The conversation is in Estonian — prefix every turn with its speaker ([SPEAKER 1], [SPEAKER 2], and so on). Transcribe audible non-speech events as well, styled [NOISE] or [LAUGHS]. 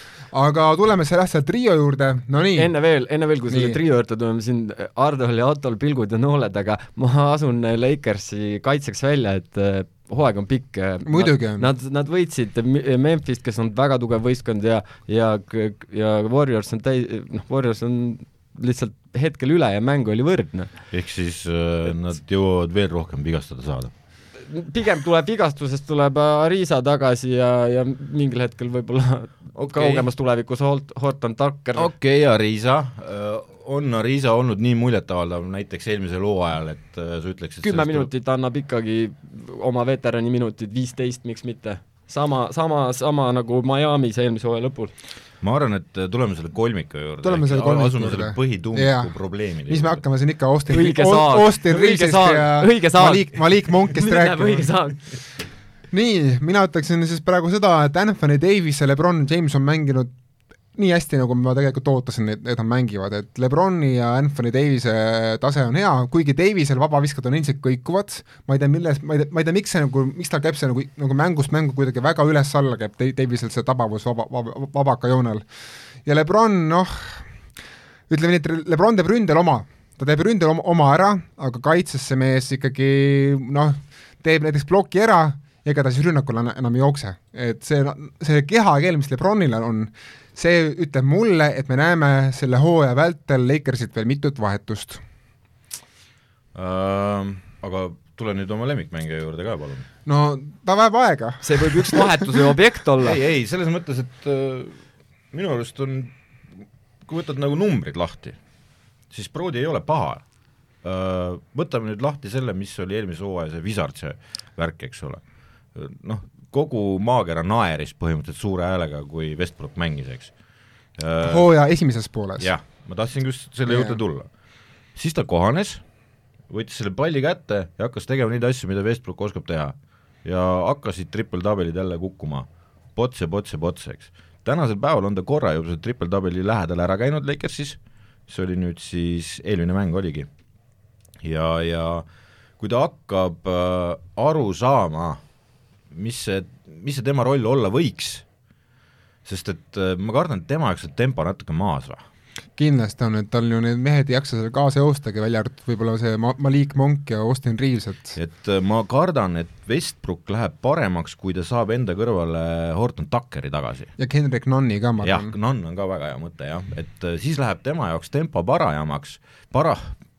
[SPEAKER 1] Aga tuleme selle asja trio juurde, no nii.
[SPEAKER 2] enne veel, enne veel, kui selle trio juurde tuleme, siin Hardol ja Ottol pilgud ja nooled, aga ma asun Lakersi kaitseks välja, et äh, hooaeg on pikk.
[SPEAKER 1] Muidugi on.
[SPEAKER 2] Nad, nad võitsid Memphist, kes on väga tugev võistkond ja, ja, ja Warriors on täi-, noh, Warriors on lihtsalt hetkel üle ja mäng oli võrdne.
[SPEAKER 3] ehk siis äh, nad jõuavad veel rohkem vigastada saada.
[SPEAKER 2] Pigem tuleb vigastusest, tuleb Ariza tagasi ja, ja mingil hetkel võib-olla okay. kaugemas tulevikus Holt-, Horton Tucker
[SPEAKER 3] okei okay,, Ariza, on Ariza olnud nii muljetavaldav näiteks eelmisel hooajal, et äh, sa ütleksid
[SPEAKER 2] kümme minutit annab ikkagi oma veterani minutid, viisteist, miks mitte. sama, sama, sama nagu Miami's eelmise hooaja lõpul.
[SPEAKER 3] Ma arvan, et äh, tuleme selle kolmiku juurde.
[SPEAKER 1] Tuleme selle kolmiku
[SPEAKER 3] asume
[SPEAKER 1] juurde.
[SPEAKER 3] selle põhitummiku
[SPEAKER 1] Jaa.
[SPEAKER 3] probleemide
[SPEAKER 1] mis me hakkame siin ikka Austin. Austin
[SPEAKER 2] saag.
[SPEAKER 1] ja. Malik, Malik Monkist rääkima. nii, mina ütleksin siis praegu seda, et Anthony Davis ja Lebron James on mänginud nii hästi, nagu ma tegelikult ootasin, et, et nad mängivad, et Lebroni ja Anthony Davise tase on hea, kuigi Davisel vabaviskad on endiselt kõikuvad, ma ei tea, milles, ma ei tea, ma ei tea, miks see nagu, miks tal käib see nagu, nagu mängust mängu kuidagi väga üles-alla käib Da- Davisel see tabavus vaba, vaba, vabakajoonel. ja Lebron, noh, ütleme nii, et Lebron teeb ründel oma, ta teeb ründel oma, oma ära, aga kaitses see mees ikkagi noh, teeb näiteks ploki ära, ega ta siis rünnakul enam ei jookse. et see, see kehakeel, mis Lebronil on, see ütleb mulle, et me näeme selle hooaja vältel Lakersit veel mitut vahetust.
[SPEAKER 3] äh, aga tule nüüd oma lemmikmängija juurde ka, palun.
[SPEAKER 1] no ta vajab aega.
[SPEAKER 2] see võib üks vahetuse objekt olla [LAUGHS]
[SPEAKER 3] ei, ei selles mõttes, et äh, minu arust on, kui võtad nagu numbrid lahti, siis Brody ei ole paha äh,. Võtame nüüd lahti selle, mis oli eelmise hooaja see Wizardsi värk, eks ole. noh, kogu maakera naeris põhimõtteliselt suure häälega, kui Westbrook mängis, eks äh,.
[SPEAKER 1] hooaja esimeses pooles.
[SPEAKER 3] jah, ma tahtsin just selle
[SPEAKER 1] Jaa.
[SPEAKER 3] juurde tulla. siis ta kohanes, võttis selle palli kätte ja hakkas tegema neid asju, mida Westbrook oskab teha. ja hakkasid triple-double'id jälle kukkuma, pots ja pots ja pots, eks. tänasel päeval on ta korra juba selle triple-double'i lähedal ära käinud Lakersis, see oli nüüd siis, eelmine mäng oligi. ja, ja kui ta hakkab äh, aru saama, mis see, mis see tema roll olla võiks, sest et äh, ma kardan, et tema jaoks on tempo natuke maas või
[SPEAKER 1] kindlasti on, et tal ju need mehed ei jaksa seal kaasa joostagi, välja arvatud võib-olla see Ma- Malik Monk ja Austin Reaves, et
[SPEAKER 3] et äh, ma kardan, et Westbrook läheb paremaks, kui ta saab enda kõrvale Horton Tuckeri tagasi.
[SPEAKER 1] ja Kendrick Nunni ka, ma
[SPEAKER 3] jah,
[SPEAKER 1] arvan.
[SPEAKER 3] Nann on ka väga hea mõte jah, et äh, siis läheb tema jaoks tempo parajamaks, para,